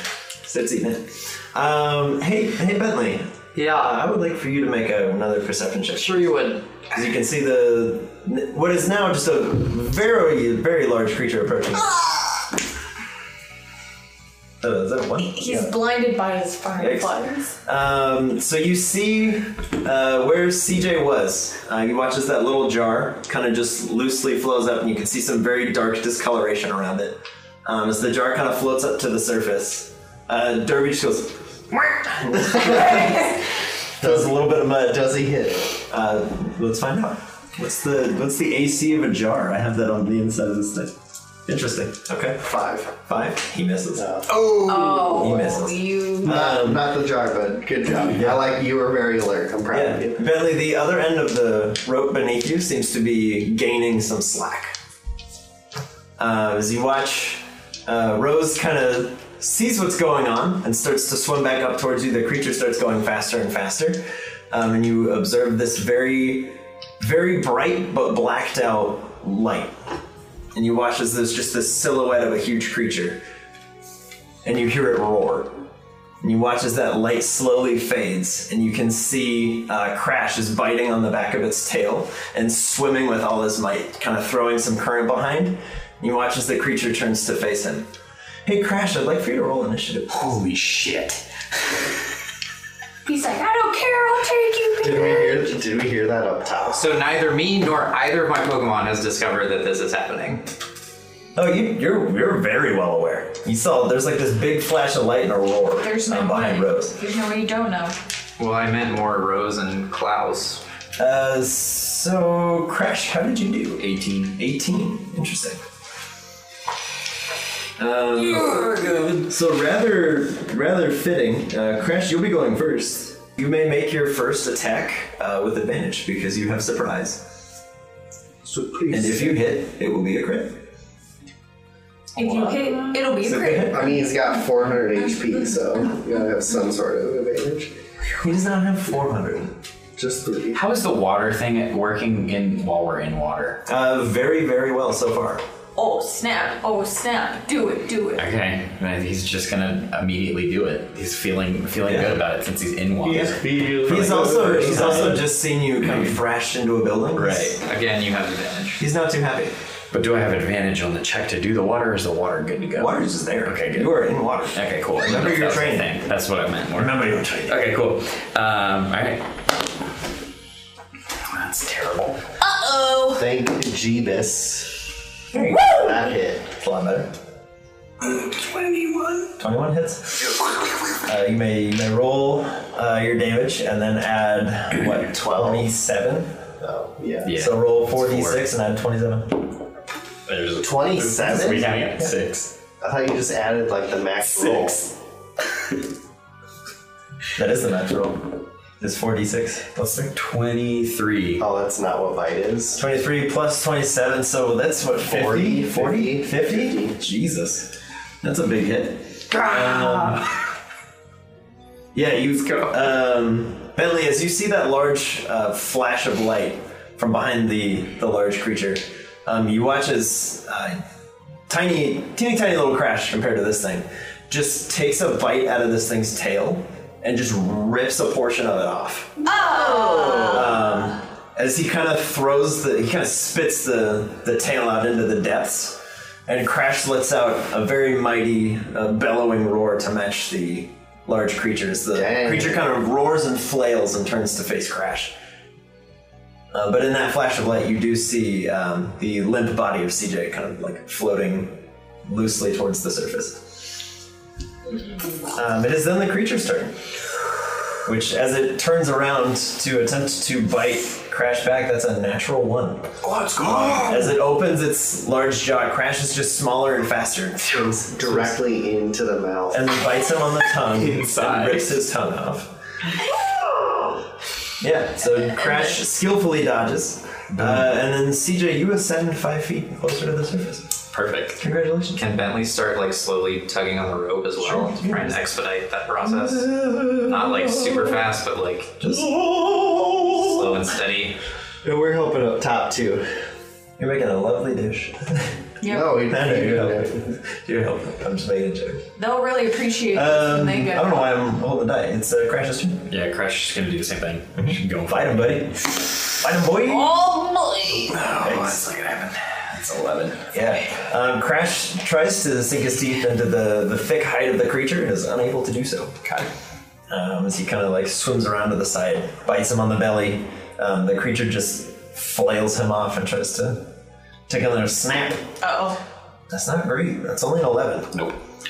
Sits eating it. Um, hey, hey Bentley. Yeah. Uh, I would like for you to make a, another perception check. sure you would. As you can see the what is now just a very very large creature approaching. Oh, is that one? He's blinded by his fireflies. Um, so you see uh, where CJ was. Uh, you watch as that little jar kind of just loosely flows up, and you can see some very dark discoloration around it. Um, as the jar kind of floats up to the surface, uh, Derby just goes. Does a little bit of mud. Does he hit it? Uh, let's find out. What's the what's the AC of a jar? I have that on the inside of this thing. Interesting. Okay. Five. Five. He misses. Oh, He misses. you. Not, not the jar, but good job. I like you were very alert. I'm proud yeah. of you. Bentley, the other end of the rope beneath you seems to be gaining some slack. Uh, as you watch, uh, Rose kind of sees what's going on and starts to swim back up towards you. The creature starts going faster and faster, um, and you observe this very, very bright but blacked out light. And you watch as there's just this silhouette of a huge creature, and you hear it roar. And you watch as that light slowly fades, and you can see uh, Crash is biting on the back of its tail and swimming with all his might, kind of throwing some current behind. And you watch as the creature turns to face him. Hey, Crash, I'd like for you to roll initiative. Holy shit. He's like, I don't care. I'll take you. Did we hear? Did we hear that up top? So neither me nor either of my Pokemon has discovered that this is happening. Oh, you, you're you're very well aware. You saw there's like this big flash of light and a roar There's no um, behind way. Rose. There's no way you don't know. Well, I meant more Rose and Klaus. Uh, s- So, Crash, how did you do? 18. 18. Interesting. Um, so rather, rather fitting. Uh, Crash, you'll be going first. You may make your first attack uh, with advantage because you have surprise. Surprise. And if you hit, it will be a crit. If you hit, it'll be a crit. I mean, he's got 400 HP, so you gotta have some sort of advantage. He does not have 400. Just three. How is the water thing working in while we're in water? Uh, very, very well so far. Oh snap! Oh snap! Do it! Do it! Okay, man, he's just gonna immediately do it. He's feeling feeling good about it since he's in water. He's also he's also just seen you come fresh into a building. right. Again, you have advantage. He's not too happy. But do I have advantage on the check to do the water? Or is the water good to go? Water's just there. Okay, good. You are in water. Okay, cool. Remember That your was the training. thing. That's what I meant. Remember your training. Okay, cool. Um, all right. Oh, That's terrible. Uh-oh. Thank Jeebus. Hey, That hit. It's a lot better. 21. 21 hits. Uh, you may you may roll uh, your damage and then add what 27. Oh yeah. Yeah. So roll four. 4d6 and add 27. There's a 27? We counting at six. I thought you just added like the max Six. That is the max roll. It's 4d6 plus 3. Twenty-three. roll. Oh, that's not what bite is. 23 plus 27, so that's what, 50? 40? 40? 50? Jesus. That's a big hit. Um, yeah, you. Um, Bentley, as you see that large uh, flash of light from behind the, the large creature, um, you watch as uh, tiny, teeny tiny little crash compared to this thing just takes a bite out of this thing's tail and just rips a portion of it off Um, as he kind of throws the he kind of spits the the tail out into the depths and crash lets out a very mighty uh, bellowing roar to match the large creatures the Dang. creature kind of roars and flails and turns to face crash uh, but in that flash of light you do see um, the limp body of cj kind of like floating loosely towards the surface um, it is then the creature's turn which, as it turns around to attempt to bite Crash back, that's a natural one. Let's go. As it opens its large jaw, Crash is just smaller and faster. Directly into the mouth. And then bites him on the tongue Inside. and rips his tongue off. Yeah, so Crash skillfully dodges. Uh, and then CJ, you ascend five feet closer to the surface. Perfect. Congratulations. Can Bentley start like slowly tugging on the rope as well to try and expedite that process? Not like super fast, but like just slow and steady. And we're helping up top too. You're making a lovely dish. No, we I know you're helping. You're helping. I'm just making a joke. They'll really appreciate this Um, when I they get. don't know why I'm holding the die. It's uh, Crash's turn. Yeah, Crash is gonna do the same thing. She's going Fight him, buddy. Fight him, boy. Oh boy! Oh, that's not gonna happen. That's eleven. Yeah. Um, Crash tries to sink his teeth into the, the thick hide of the creature and is unable to do so. God. Um, as he kind of like swims around to the side, bites him on the belly. Um, the creature just flails him off and tries to take another snap. Oh, That's not great. That's only an 11. Nope.